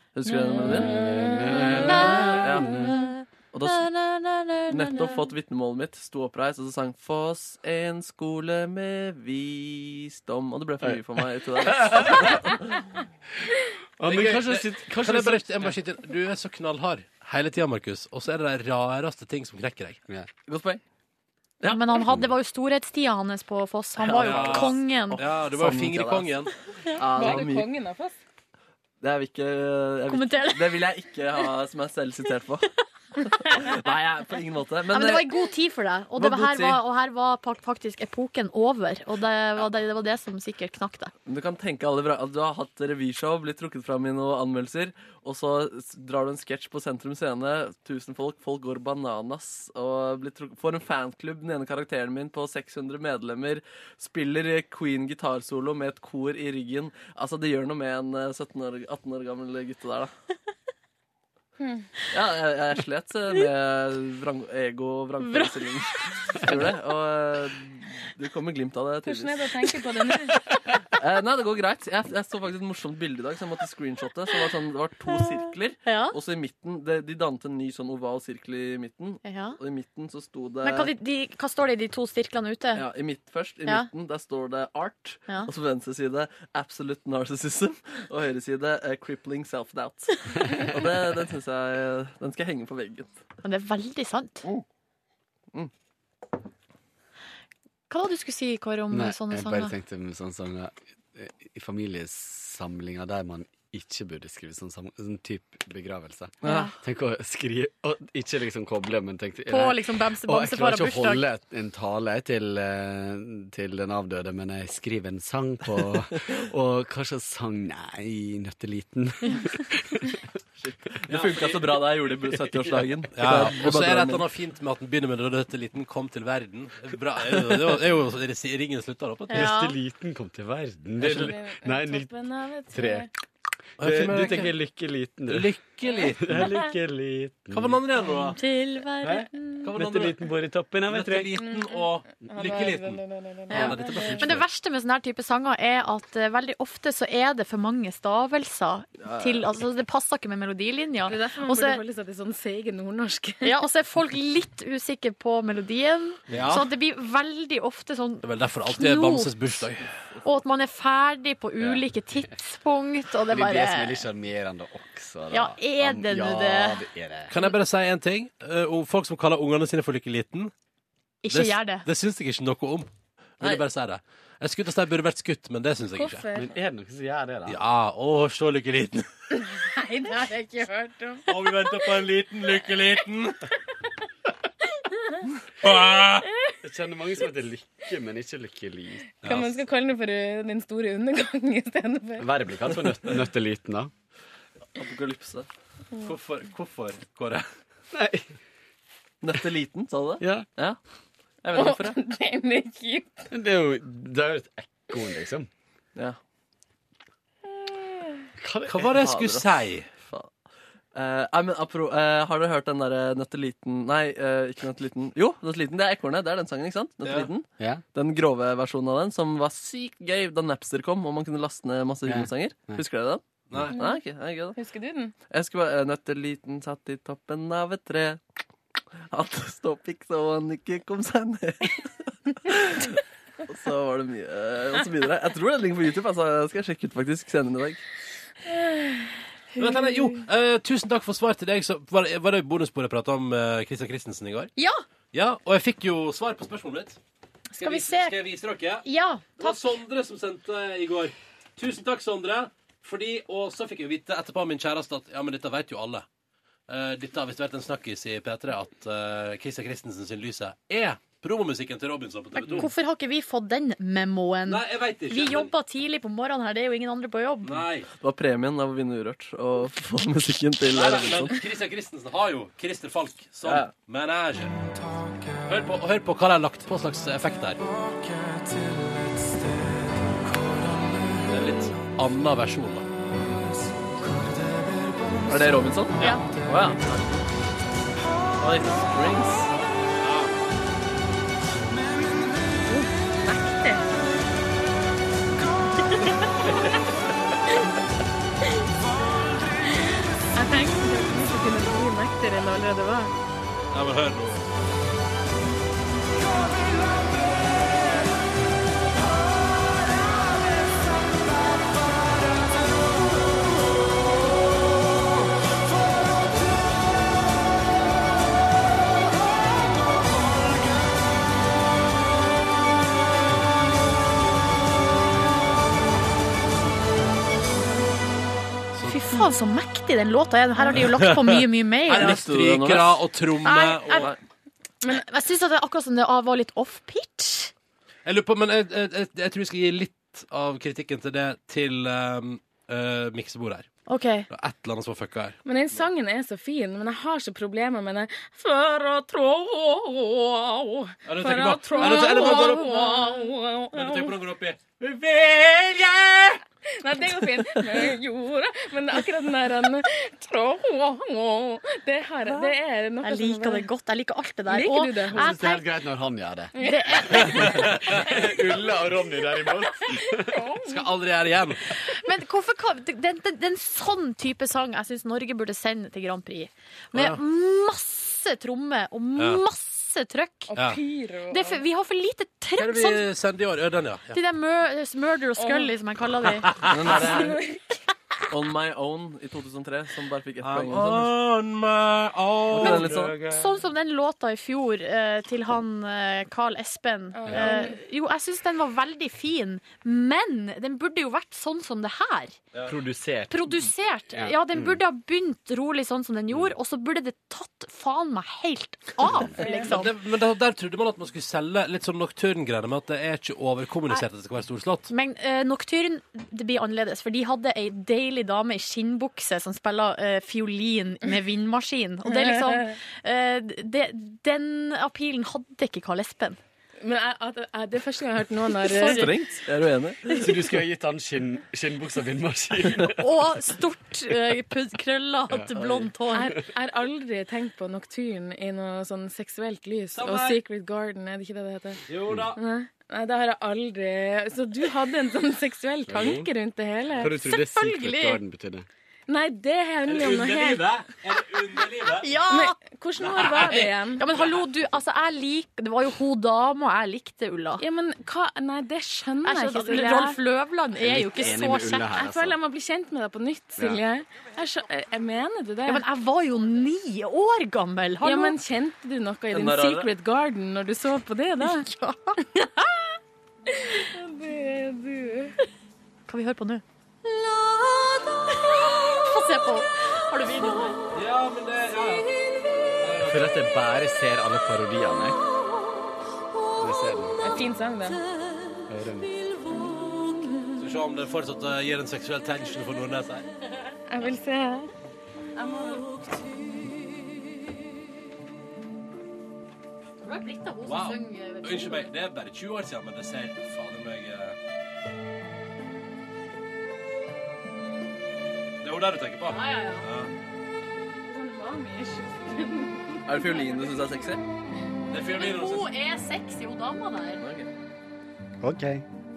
Husker du den melodien? Ja. Og da s- nettopp fått vitnemålet mitt, sto oppreist og så sang Foss en skole med visdom. Og det ble for mye for meg til det. Det er men gøy. kanskje Det- sitt- kanskje Kan jeg bare, sitt- jeg må bare skyte inn? Du er så knallhard hele tida, Markus. Og så er det de rareste ting som knekker deg. Godt poeng. Men han hadde, det var jo storhetstida hans på Foss. Han var jo Ja. kongen. Ja, du var jo fingerkongen. det var Var du mye- kongen av oss? Det er vi ikke jeg vil- Kommenter det. Det vil jeg ikke ha som jeg selv sitert på. Nei, jeg, på ingen måte. eh, Men, ja, men det var en god tid for deg, og, det var Det var her god tid. var, og her var pak- faktisk epoken over. Og det var det, det, var det som sikkert knakk deg. Men Du kan tenke alle bra at Du har hatt revyshow, blitt trukket fram i noen anmeldelser, og så s- drar du en sketsj på Sentrum Scene. Tusen folk, folk går bananas. Og blir trukket, får en fanklubb, den ene karakteren min, på 600 medlemmer. Spiller Queen gitarsolo med et kor i ryggen. Altså, det gjør noe med en eh, 17 år, 18 år gammel gutte der, da. Hmm. Ja, jeg, jeg slet eh, med vrang, ego og vrangforestilling. Jeg gjorde det, og eh, det kommer glimt av det Hvordan er tidligvis. det å tenke på det nå? Eh, nei, det går greit. Jeg, jeg så faktisk et morsomt bilde i dag, så jeg måtte screenshotte. Så det, var sånn, det var to sirkler, og så i midten De, de dannet en ny sånn oval sirkel i midten, Ja. og i midten så sto det Men hva, de, de, hva står det i de to sirklene ute? ja, I midt først, i Ja. midten, der står det art. Ja. Og så på venstre side absolute narcissism. Og høyre side eh, crippling self-doubt. og det, den synes jeg eh, Den skal jeg henge på veggen. Men det er veldig sant. Mm. Hva var det du skulle si, Kåre, om Nei, sånne jeg bare sanger? tenkte med sånne sanger i familiesamlinger der man ikke burde skrive sånn, sam- sånn type begravelse. Ja. Tenk å skrive og Ikke liksom koble, men tenk På liksom bamse- Å, Jeg bamsefar klarer ikke å og bursdag. holde et- en tale til, eh, til den avdøde, men jeg skriver en sang på Og hva slags sang? Nei, Nøtteliten. Det funka så bra da jeg gjorde det på 70-årsdagen. Ja, ja. Og så er det et eller annet fint med at den begynner med da dette liten kom til verden. Bra. Det er jo- det er jo det- ringen slutter da. på et vis. Ja. Nøtteliten kom til verden. Det, er- nei, ni- Toppen av et tre. Å, jeg Det- tror Du jeg- tenker lykke liten, du. Lykke liten. Ja, lykke liten. Hva var den andre igjen, da? Til verden. Hva var den andre? Nøtteliten bor i toppen av et tre. Nøtteliten og Ja. Nei, dette var fint. Men det verste med sånne her type sanger er at eh, veldig ofte så er det for mange stavelser. Ja, ja. Til, altså, det passer ikke med melodilinja. Det er derfor man Og så burde er- holde seg til sånn seige nordnorsk. ja, Og så er folk litt usikre på melodien. Ja. Så det blir veldig ofte sånn Det er vel derfor det alltid er Bamses bursdag. Og at man er ferdig på ulike tidspunkt. Og det Det er det som bare er liksom litt sjarmerende også. Da. Ja, er det nå Ja, det? det er det. Kan jeg bare si en ting? Eh, om folk som kaller ungene sine for Lykke Liten Ikke gjør det. Det syns jeg ikke noe om. Vil jeg bare si det. Jeg skulle til å si jeg burde vært skutt, men det syns jeg ikke. Hvorfor? Men er det noen som gjør det, da? Ja, å, se Lykke Liten. Nei, det har jeg ikke hørt om. Og vi venter på en liten Lykke Liten. Jeg kjenner mange som heter Lykke, men ikke Lykke Liten. Hva man skal kalle det for uh, den store undergang istedenfor. Verre blir kalt for nøt Nøtteliten, da. Apokalypse. Hvorfor, hvorfor, Kåre? Nøtteliten, sa du det? Ja. Jeg vet ikke hvorfor, jeg. Den er kjip. Det er jo det er jo et ekorn, liksom. Ja. Hva, var det jeg skulle si? nei, men apro, eh, Har dere hørt den derre Nøtteliten Nei, eh, ikke Nøtteliten. Jo, Nøtteliten, det er Ekornet. Det er den sangen, ikke sant? Nøtteliten. Ja. Den grove versjonen av den, som var sykt gøy da Napster kom, og man kunne laste ned masse Nei. humorsanger. Nei. Husker dere den? Nei. Nei ok, det er gøy, da. Husker du den? Jeg skulle bare eh, Nøtteliten satt i toppen av et tre. At det stoppikk så han ikke kom seg ned. og så var det mye eh, Og så videre. Jeg tror den ligger på YouTube. Altså, jeg skal sjekke ut faktisk senere i dag. Men jeg tenker, jo, eh, tusen takk for svar til deg. Så var, det- var det bonusbordet jeg prata om eh, Christian Christensen i går? Ja! Ja, Og jeg fikk jo svar på spørsmålet mitt. Skal vi jeg vise- se. Skal jeg vise dere? Ja, Det var Sondre som sendte i går. Tusen takk, Sondre. Fordi, Og så fikk jeg vite etterpå av min kjæreste at ja, men dette vet jo alle. Eh, dette har visst vært en snakkis i P3 at eh, Christian Christensen sin Lyset er promomusikken til Robinson på TV 2. Hvorfor har ikke vi fått den memoen? Nei, jeg vet ikke, vi men- jobber tidlig på morgenen her, det er jo ingen andre på jobb. Nei. Det var premien av å vinne Urørt og få musikken til Nei, nei, Robinson. men Christian Christensen har jo Christer Falk som Ja. manager. Hør på, hør på hva de har lagt på slags effekt der. Det er en litt annen versjon. da. Er det Robinson? Ja. Å ja. Oi, strings. Jeg tenkte at vi ikke kunne bli nektere enn det allerede var. Ja, men hør nå. Fy faen, så mektig den låta er. Her har de jo lagt på mye, mye mer. Her er det strykere og trommer Nei, jeg- og Men jeg syns det er akkurat som det var litt off-pitch. Jeg lurer på, men jeg, jeg, jeg, jeg tror vi skal gi litt av kritikken til det til um, eh, miksebordet her. Ok. Det er et eller annet som har fucka her. Men den sangen er så fin, men jeg har så problemer med den For å trå Ja, du For tenker å på- trå ja, du tenker- eller bare- Men du tenker Nei, på den går opp i det går fint. Med jorda. Men akkurat den der den, trå det, har, det er noe Jeg som liker det godt. Jeg liker alt det der. Liker Og du det? Jeg jeg syns tenker det er helt greit når han gjør det. det er, Ulla og Ronny, derimot. Skal aldri gjøre det igjen. men hvorfor kan Det er en sånn type sang jeg syns Norge burde sende til Grand Prix. Med Ja. masse trommer og Ja. masse trøkk. Og Ja. pyro. Det er for, vi har for lite Hva er trøkk. det Sånn, vi sender i år? Ja, den, ja. de ja. der mur, murder og scully, som jeg kaller de. Den er- On My Own i 2003, som bare fikk ett poeng. On my own. Men- Litt sånn. Sånn som den låta i fjor eh, til han eh, Carl Espen. Eh, jo, jeg syns den var veldig fin, men den burde jo vært sånn som det her. Produsert. Produsert. Ja. Ja, den Mm. burde ha begynt rolig sånn som den gjorde, og så burde det tatt faen meg helt av, Men, liksom. det, men da, der trodde man at man skulle selge litt sånn Nocturne-greiene med at det er ikke overkommunisert at det skal være storslått. Men eh, Nocturne det blir annerledes, for de hadde ei deilig dame i skinnbukse som spiller eh, fiolin med vindmaskin. Og det er liksom eh, det, Den appealen hadde ikke Karl Espen. Men er, er, er det første gang jeg har hørt noen der Strengt. Er du enig? Så du skulle ha gitt han skinn, skinnbuksa vindmaskin? Og stort, eh, pud- krøllete, Ja. blondt hår. Jeg har aldri tenkt på Nocturne i noe sånn seksuelt lys. Samme Og her. Secret Garden, er det ikke det det heter? Jo da. Nei, Nei, det har jeg aldri Så du hadde en sånn seksuell tanke rundt det hele? Hva du trodde Secret Garden betydde? Nei, det er hemmelig om noe helt Ja! Men hvordan år var det igjen? Ja, men hallo, du, altså, jeg lik, Det var jo hun dama jeg likte, Ulla. Ja, men hva Nei, det skjønner jeg, Jeg skjønner ikke, at Silje. Rolf Løvland er jo ikke Jeg er litt enig så med kjekk. Ulla her, Jeg altså. føler jeg må bli kjent med deg på nytt, Silje. Jeg, skjø jeg mener du det? Ja, men jeg var jo ni år gammel. Hallo. Ja, men kjente du noe i Den din der rare. Secret Garden når du så på det, da? Ja. det er du. Kan vi høre på nå? Få se på. Har du videoen? Ja, men det Jeg føler at jeg bare ser alle parodiene. Jeg ser den. En fin sang, det. Hører den. Skal vi se om det fortsatt eh, gir en seksuell tension for Nordnes her. Jeg vil se. Wow. Unnskyld meg, det er bare 20 år siden, men det ser fader meg eh, Det er hun der du tenker på? Ja, ja, ja. Er det fiolinen du syns er sexy? Det er Men hun er sexy, hun dama der. OK.